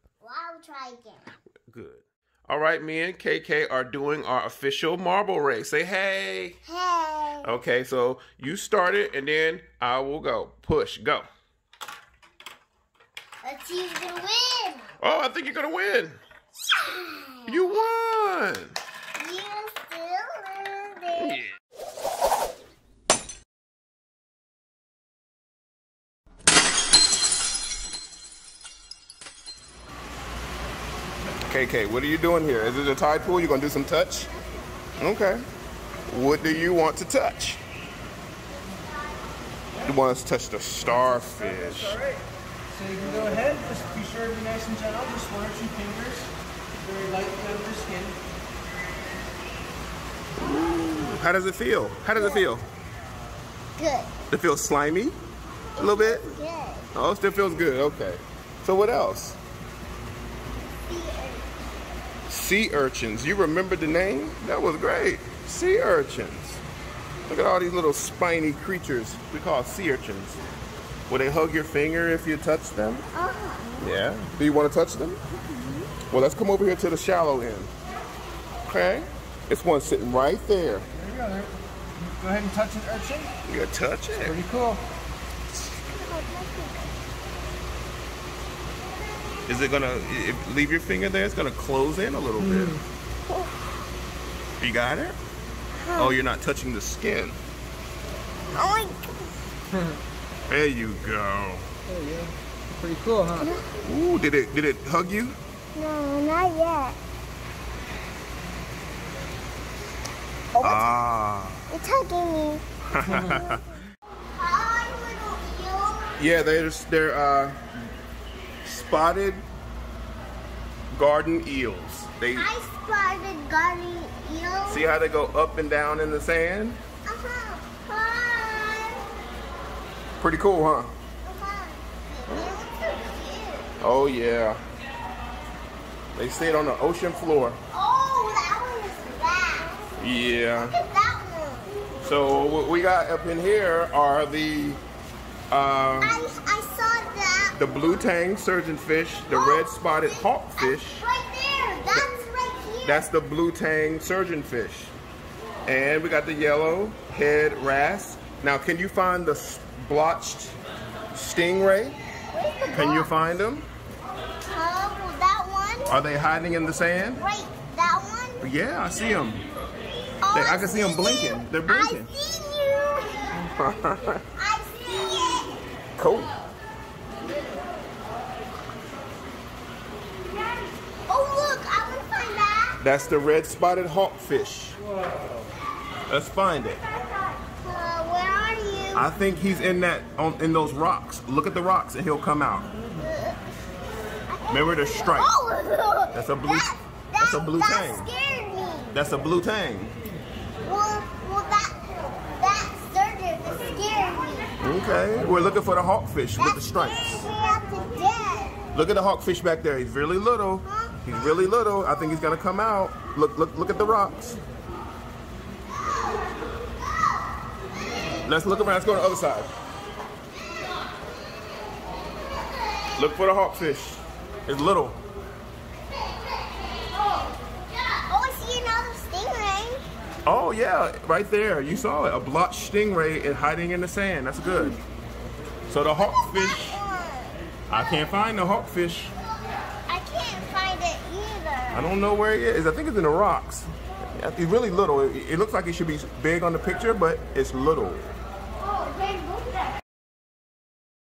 Well, I'll try again. Good. All right, me and KK are doing our official marble race. Say hey. Hey. Okay, so you start it and then I will go. Push, go. Let's see who's gonna win. Oh, I think you're gonna win. You won. You still losing. KK, what are you doing here? Is it a tide pool? You gonna do some touch? Okay. What do you want to touch? You want us to touch the starfish. All right. So you can go ahead. Just be sure to be nice and gentle. Just one or two fingers. Very lightly under the skin. Ooh. How does it feel? How does it feel? Good. It feels slimy? A little bit? Good. Oh, it still feels good. Okay. So what else? Sea urchins. You remember the name? That was great. Sea urchins. Look at all these little spiny creatures we call sea urchins. Will they hug your finger if you touch them? Uh-huh. Yeah. Do you want to touch them? Well, let's come over here to the shallow end. Okay? It's one sitting right there. There you go. There. Go ahead and touch an urchin. You gotta touch it. Pretty cool. Is it gonna if, leave your finger there? It's gonna close in a little bit. You got it? Oh, you're not touching the skin. Oh my There you go. There you go. Pretty cool, huh? Ooh, did it did it hug you? No, not yet. Ah. It's hugging me. Hi, little eel. Yeah, they're they're uh, spotted garden eels. They I spotted garden eel. see how they go up and down in the sand. Uh-huh. Hi. Pretty cool, huh? Uh-huh. Oh yeah. They stayed on the ocean floor. Oh, that one is. Yeah. Look at that one. So what we got up in here are the uh, I, I saw that. The blue tang surgeonfish, the Oh, red spotted see, hawkfish. That's right there. That's right here. That's the blue tang surgeonfish. And we got the yellow head wrasse. Now, can you find the blotched stingray? Can you find them? Uh, that one. Are they hiding in the sand? Right, that one. Yeah, I see them. Oh, They- I can see them blinking. They're blinking. I see you. I see it. cool. Oh, look, I want to find that. That's the red spotted hawkfish. Let's find it. Uh, where are you? I think he's in that on in those rocks. Look at the rocks and he'll come out. Remember the stripe. Oh, That's a blue- That, that's a that- blue that tang. scared me. That's a blue tang. Well, well, that that scared me. Okay. We're looking for the hawkfish with the stripes. me out death. Look at the hawkfish back there. He's really little. He's really little. I think he's gonna come out. Look, look, look at the rocks. Let's look around. Let's go to the other side. Look for the hawkfish. It's little. Oh, I see another stingray. Oh yeah, right there. You saw it. A blotched stingray is hiding in the sand. That's good. So the hawkfish. I can't find the hawkfish. one. I can't find it either. I don't know where he is. I think it's in the rocks. He's really little. It, it looks like he should be big on the picture, but it's little. Oh, there's one there.